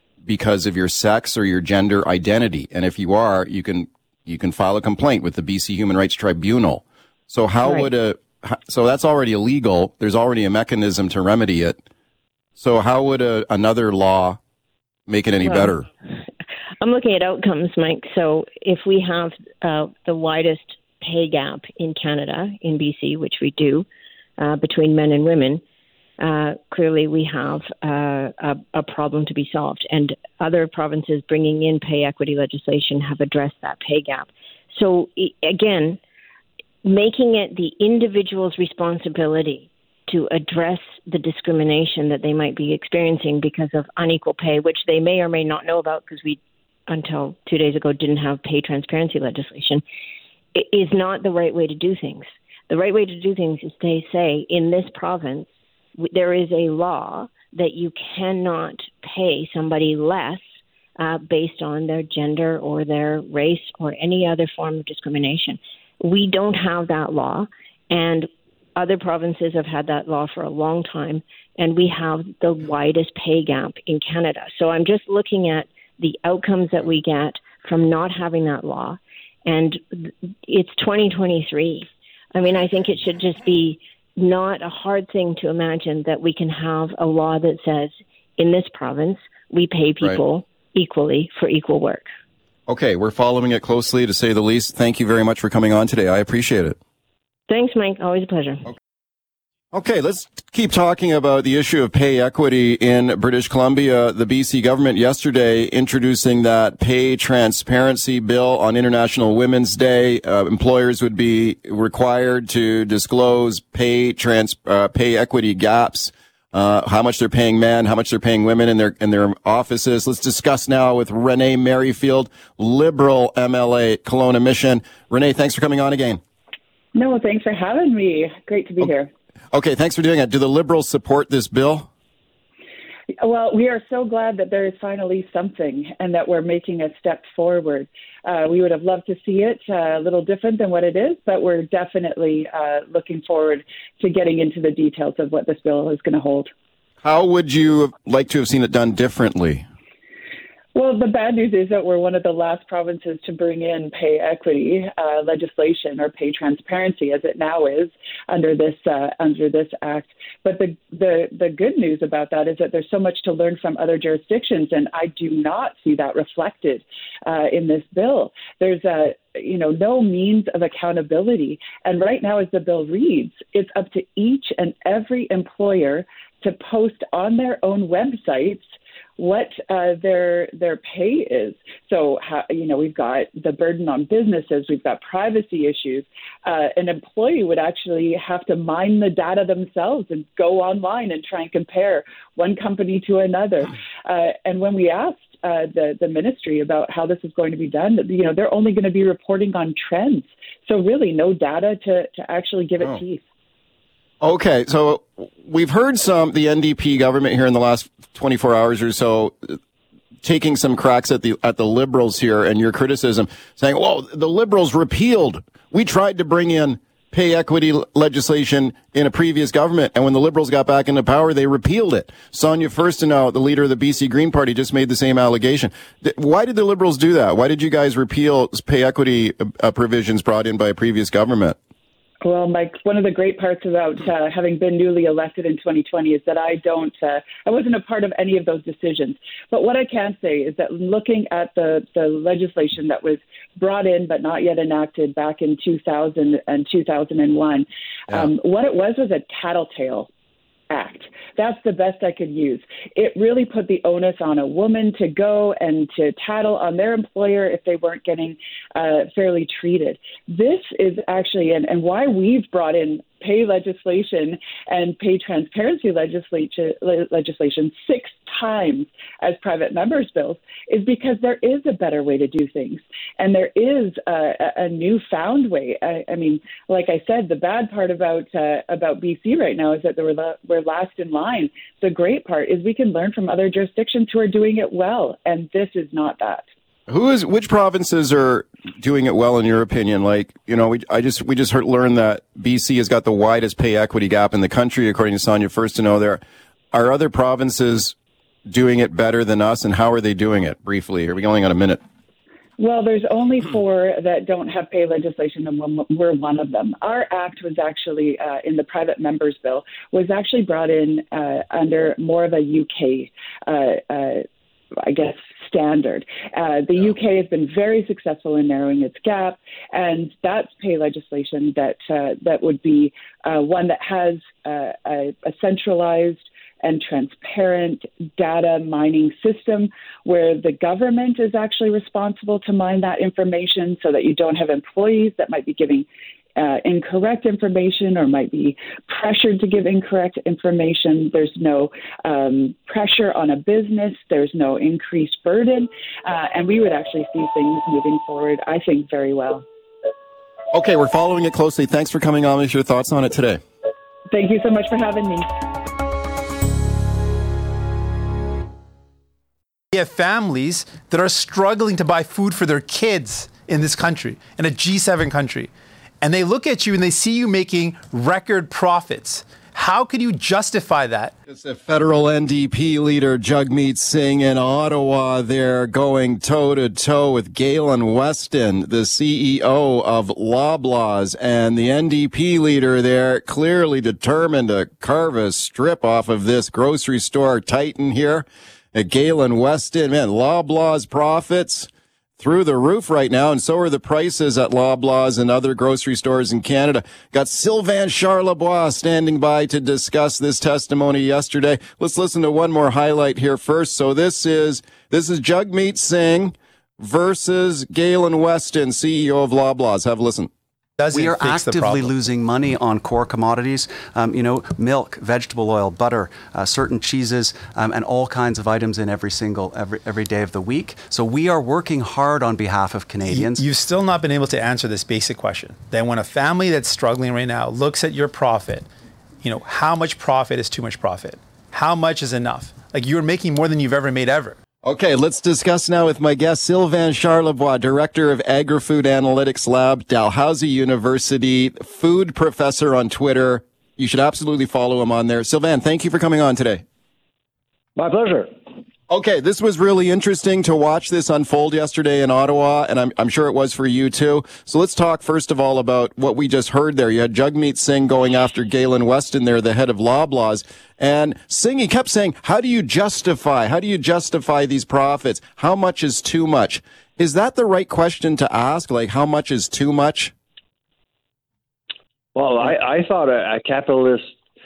because of your sex or your gender identity. And if you are, you can you can file a complaint with the BC Human Rights Tribunal. So how right. would a so that's already illegal. There's already a mechanism to remedy it. So how would a, another law make it any well, better? I'm looking at outcomes, Mike. So if we have uh, the widest pay gap in Canada, in BC, which we do, uh, between men and women, uh, clearly we have uh, a, a, problem to be solved. And other provinces bringing in pay equity legislation have addressed that pay gap. So, again, making it the individual's responsibility to address the discrimination that they might be experiencing because of unequal pay, which they may or may not know about because we, until two days ago, didn't have pay transparency legislation, is not the right way to do things. The right way to do things is to say, in this province, there is a law that you cannot pay somebody less uh, based on their gender or their race or any other form of discrimination. We don't have that law, and other provinces have had that law for a long time, and we have the widest pay gap in Canada. So I'm just looking at the outcomes that we get from not having that law, and it's 2023. I mean, I think it should just be not a hard thing to imagine that we can have a law that says in this province we pay people right. equally for equal work. Okay, we're following it closely to say the least. Thank you very much for coming on today. I appreciate it. Thanks, Mike. Always a pleasure. Okay. Okay, let's keep talking about the issue of pay equity in British Columbia. The BC government yesterday introducing that pay transparency bill on International Women's Day. Uh, employers would be required to disclose pay trans uh, pay equity gaps. Uh, how much they're paying men, how much they're paying women in their in their offices. Let's discuss now with Renee Merrifield, Liberal MLA, Kelowna Mission. Renee, thanks for coming on again. No, thanks for having me. Great to be okay. here. Okay, thanks for doing that. Do the Liberals support this bill? Well, we are so glad that there is finally something and that we're making a step forward. Uh, we would have loved to see it uh, a little different than what it is, but we're definitely uh, looking forward to getting into the details of what this bill is going to hold. How would you like to have seen it done differently? Well, the bad news is that we're one of the last provinces to bring in pay equity uh, legislation or pay transparency, as it now is under this uh, under this act. But the, the the good news about that is that there's so much to learn from other jurisdictions, and I do not see that reflected uh, in this bill. There's a you know no means of accountability, and right now, as the bill reads, it's up to each and every employer to post on their own websites what uh, their their pay is. So, how, you know, we've got the burden on businesses, we've got privacy issues. Uh, an employee would actually have to mine the data themselves and go online and try and compare one company to another. Uh, and when we asked uh, the the ministry about how this is going to be done, you know, they're only going to be reporting on trends. So really, no data to to actually give it oh. teeth. Okay, so we've heard some the NDP government here in the last 24 hours or so taking some cracks at the at the liberals here and your criticism saying, "Well, the liberals repealed. We tried to bring in pay equity legislation in a previous government, and when the liberals got back into power, they repealed it." Sonia Furstenau, the leader of the BC Green Party, just made the same allegation. Why did the liberals do that? Why did you guys repeal pay equity uh, provisions brought in by a previous government? Well, Mike, one of the great parts about uh, having been newly elected in 2020 is that I don't, uh, I wasn't a part of any of those decisions. But what I can say is that looking at the, the legislation that was brought in but not yet enacted back in 2000 and 2001, yeah. um, what it was was a tattletale act. That's the best I could use. It really put the onus on a woman to go and to tattle on their employer if they weren't getting uh, fairly treated. This is actually, and, and why we've brought in pay legislation and pay transparency legislation, legislation six times as private members' bills is because there is a better way to do things. And there is a, a newfound way. I, I, mean, like I said, the bad part about uh, about BC right now is that we're, we're last in line. The great part is we can learn from other jurisdictions who are doing it well. And this is not that. Who is which provinces are doing it well in your opinion? Like, you know, we I just we just heard learned that BC has got the widest pay equity gap in the country, according to Sonia Furstenau There are other provinces doing it better than us, and how are they doing it? Briefly, are we only got a minute? Well, there's only four that don't have pay legislation, and we're one of them. Our act was actually uh, in the private members bill was actually brought in uh, under more of a UK, uh, uh, I guess, standard. Uh, the yeah. UK has been very successful in narrowing its gap, and that's pay legislation that uh, that would be uh, one that has uh, a, a centralized and transparent data mining system where the government is actually responsible to mine that information so that you don't have employees that might be giving uh, incorrect information or might be pressured to give incorrect information. There's no um, pressure on a business. There's no increased burden. Uh, and we would actually see things moving forward, I think, very well. Okay, we're following it closely. Thanks for coming on with your thoughts on it today. Thank you so much for having me. We have families that are struggling to buy food for their kids in this country, in a G7 country and they look at you and they see you making record profits. How can you justify that? It's a federal NDP leader, Jagmeet Singh, in Ottawa. They're going toe to toe with Galen Weston, the CEO of Loblaws, and the NDP leader there clearly determined to carve a strip off of this grocery store titan here. Uh, Galen Weston, man, Loblaws profits through the roof right now, and so are the prices at Loblaws and other grocery stores in Canada. Got Sylvain Charlebois standing by to discuss this testimony yesterday. Let's listen to one more highlight here first. So this is this is Jagmeet Singh versus Galen Weston, CEO of Loblaws. Have a listen we are actively losing money on core commodities. Um, you know, milk, vegetable oil, butter, uh, certain cheeses, um, and all kinds of items in every single every every day of the week. So we are working hard on behalf of Canadians. You, have still not been able to answer this basic question. Then, when a family that's struggling right now looks at your profit, you know, how much profit is too much profit? How much is enough? Like you're making more than you've ever made ever. Okay, let's discuss now with my guest, Sylvain Charlebois, Director of Agri-Food Analytics Lab, Dalhousie University, food professor on Twitter. You should absolutely follow him on there. Sylvain, thank you for coming on today. My pleasure. Okay, this was really interesting to watch this unfold yesterday in Ottawa, and I'm, I'm, sure it was for you too. So let's talk first of all about what we just heard there. You had Jagmeet Singh going after Galen Weston there, the head of Loblaws. And Singh, he kept saying, how do you justify, how do you justify these profits? How much is too much? Is that the right question to ask? Like, how much is too much? Well, I, I thought a, a capitalist